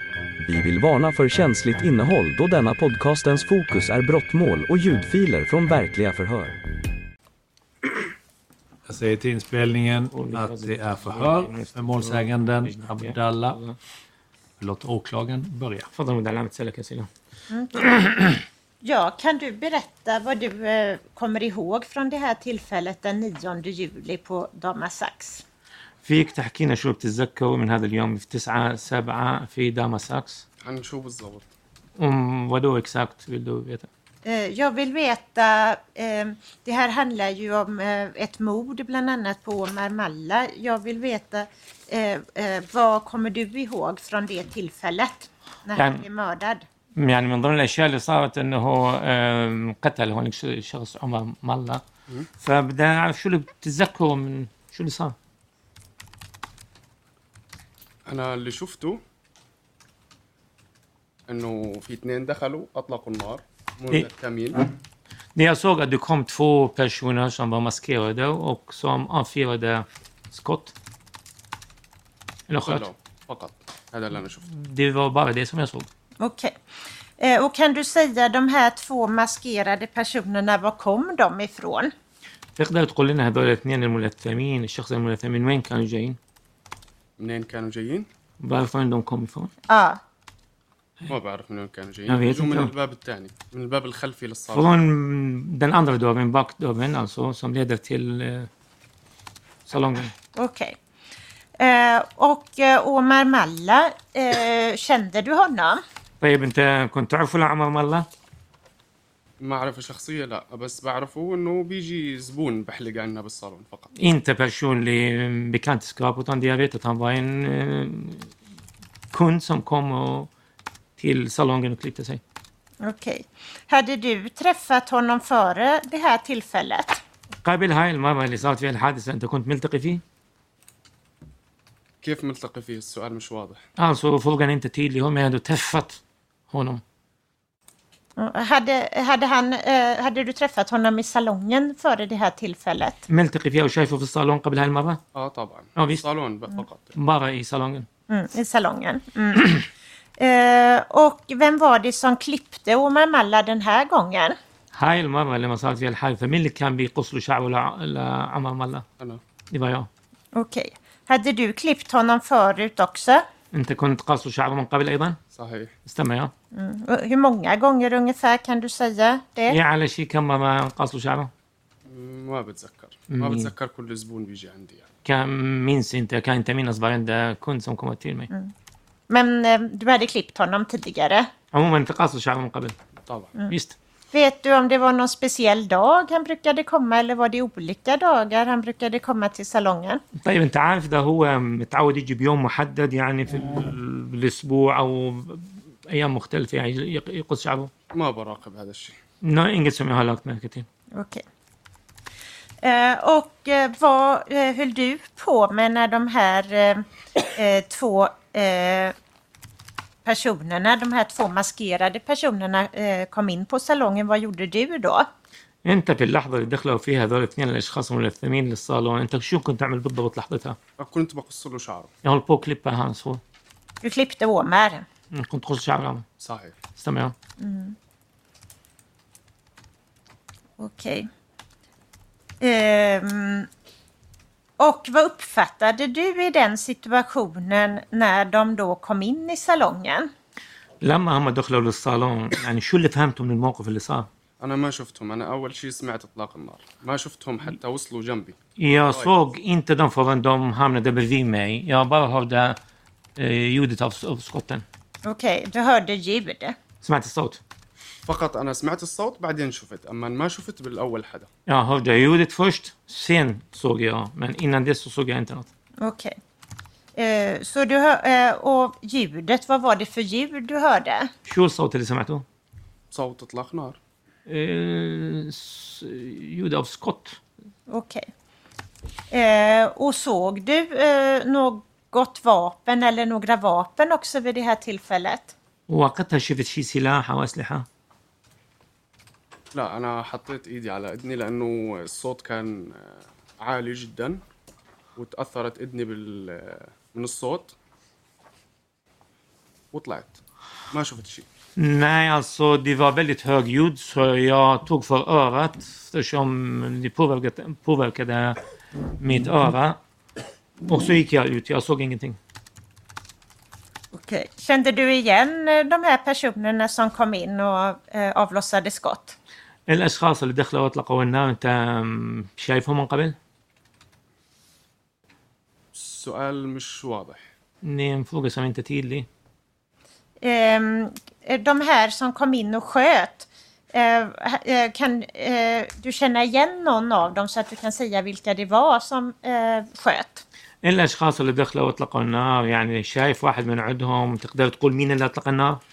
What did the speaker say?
Vi vill varna för känsligt innehåll då denna podcastens fokus är brottmål och ljudfiler från verkliga förhör. Jag säger till inspelningen att det är förhör med målsäganden Abdallah. Låt åklagaren börja. تفضل مدعي العام تسألك أسئلة Ja, kan du berätta vad du eh, kommer ihåg från det här tillfället den 9 juli på Damasax? فيك تحكينا شو بتتذكروا من هذا اليوم في 9 7 في داماساكس عن شو بالضبط؟ ودو اكساكت بدو veta. Eh, Jag vill veta, eh, det här handlar ju om eh, ett mord bland annat på Omar Malla. Jag vill veta, eh, eh, vad kommer du ihåg från det tillfället när han Kan- blev mördad? يعني من ضمن الاشياء اللي صارت انه هو آم، قتل هونيك ش- شخص عمر ملا فبدي اعرف شو اللي بتتذكروا من شو اللي صار انا اللي شفته انه في اثنين دخلوا اطلقوا النار مو إيه. بالكامل När jag såg att det kom två personer som var maskerade och som avfyrade skott. Eller sköt. كلهم فقط هذا اللي انا شفته Det var bara det som jag såg. Okej. Eh, Och kan du säga de här två maskerade personerna, var kom de ifrån? تقدر تقول لنا هذول الاثنين الملثمين الشخص الملثمين وين كانوا جايين؟ منين كانوا جايين؟ بعرف وين بدهم كوم يفون؟ Ja. ما بعرف من وين كانوا إيه. أنا جايين بيت اجوا من الجو. الباب الثاني من الباب الخلفي للصالة Från den andra dörren, bakdörren alltså, som leder till eh, salongen. Okej. Eh, och eh, Omar Malla, eh, kände du honom? طيب انت كنت تعرفه لعمر ملا؟ ما اعرف شخصية لا بس بعرفه انه بيجي زبون بحلق عنا بالصالون فقط Inte personlig eh, bekantskap utan jag vet att han var en eh, kund som kom och, till salongen och klippte sig. Okej. Hade du träffat honom före det här tillfället? قبل هاي المرة اللي صارت فيها الحادثة انت كنت ملتقي فيه؟ كيف ملتقي فيه السؤال مش واضح Alltså frågan är inte tydlig, hon menar du träffat honom? Mm, Hade, hade, han, eh, hade du träffat honom i salongen före det här tillfället? ملتقي فيها وشايفه في الصالون قبل هاي المرة؟ اه طبعا آه، بيس- الصالون ب- فقط مرة i salongen. Mm, I salongen. Mm. Eh, och vem var det som klippte Omar Malla den här gången? هاي المرة لما صارت فيها الحادثة مين اللي كان بيقص له شعره لع- لعمر الله؟ انا Det var jag. Okej. Hade du klippt honom förut också? انت كنت قاص له شعره من قبل ايضا؟ صحيح استمع يا Mm. Och Hur många gånger ungefär kan du säga det? ايه على شيء كم مرة قاص له شعره؟ ما بتذكر ما مم. بتذكر كل زبون بيجي عندي يعني كان minns inte, kan inte minnas varenda kund som kommer till mig. Men eh, du hade klippt honom tidigare. عموما انت قاص له شعره من قبل. طبعا Visst. Vet du om det var någon speciell dag han brukade komma eller var det olika dagar han brukade komma till salongen? طيب انت عارف ده هو متعود يجي بيوم محدد يعني في ال- الاسبوع او ايام مختلفه يعني يق- يقص شعره. ما براقب هذا الشيء No, inget som jag har lagt märke till. Okej. Eh, och eh, vad eh, höll du på med när de här eh, eh, två eh, personerna, de här två maskerade personerna eh, kom in på salongen? Vad gjorde du då? انت في اللحظه اللي دخلوا فيها هذول الاثنين الاشخاص الملثمين للصالون انت شو كنت تعمل بالضبط لحظتها؟ يعني كنت بقص له شعره Jag håller på att klippa hans hår. Du klippte Omar. Mm, Kont قص شعره صحيح استمع يا. Okej. Ehm, och vad uppfattade du i den situationen när de då kom in i salongen? لما هم دخلوا للصالون يعني شو اللي فهمته من الموقف اللي صار؟ انا ما شفتهم انا اول شيء سمعت اطلاق النار ما شفتهم حتى وصلوا جنبي Jag såg inte dem förrän de hamnade bredvid mig. Jag bara hörde eh, ljudet av, av skotten. Okej, du hörde ljud. سمعت الصوت. فقط انا سمعت الصوت بعدين شفت اما ما شفت بالاول حدا Jag hörde ljudet först, sen såg jag. Men innan det så såg jag inte något. Okej. Eh, så du hör, eh, och ljudet, vad var det för ljud du hörde? شو الصوت اللي سمعته؟ صوت اطلاق نار Eh, s- ljud av skott. Okej. Eh, och såg du eh, något vapen eller några vapen också vid det här tillfället? وقتها شفت شي سلاح او اسلحه لا انا حطيت ايدي على اذني لانه الصوت كان آه، عالي جدا وتاثرت اذني بال آه، من الصوت وطلعت ما شفت شيء Nej, alltså det var väldigt högljudd så jag tog för örat eftersom det påverkade, påverkade mitt öra. Och så gick jag ut, jag såg ingenting. Okej. Kände du igen eh, de här personerna som kom in och eh, avlossade skott? الأشخاص اللي دخلوا وأطلقوا النار أنت أم، شايفهم من قبل؟ السؤال مش واضح Det är en fråga som inte är tydlig. Ehm, de här som kom in och sköt, eh, ha- eh, kan eh, du känna igen någon av dem så att du kan säga vilka det var som eh, sköt? الأشخاص اللي دخلوا وأطلقوا النار يعني شايف واحد من عندهم تقدر تقول مين اللي أطلق النار؟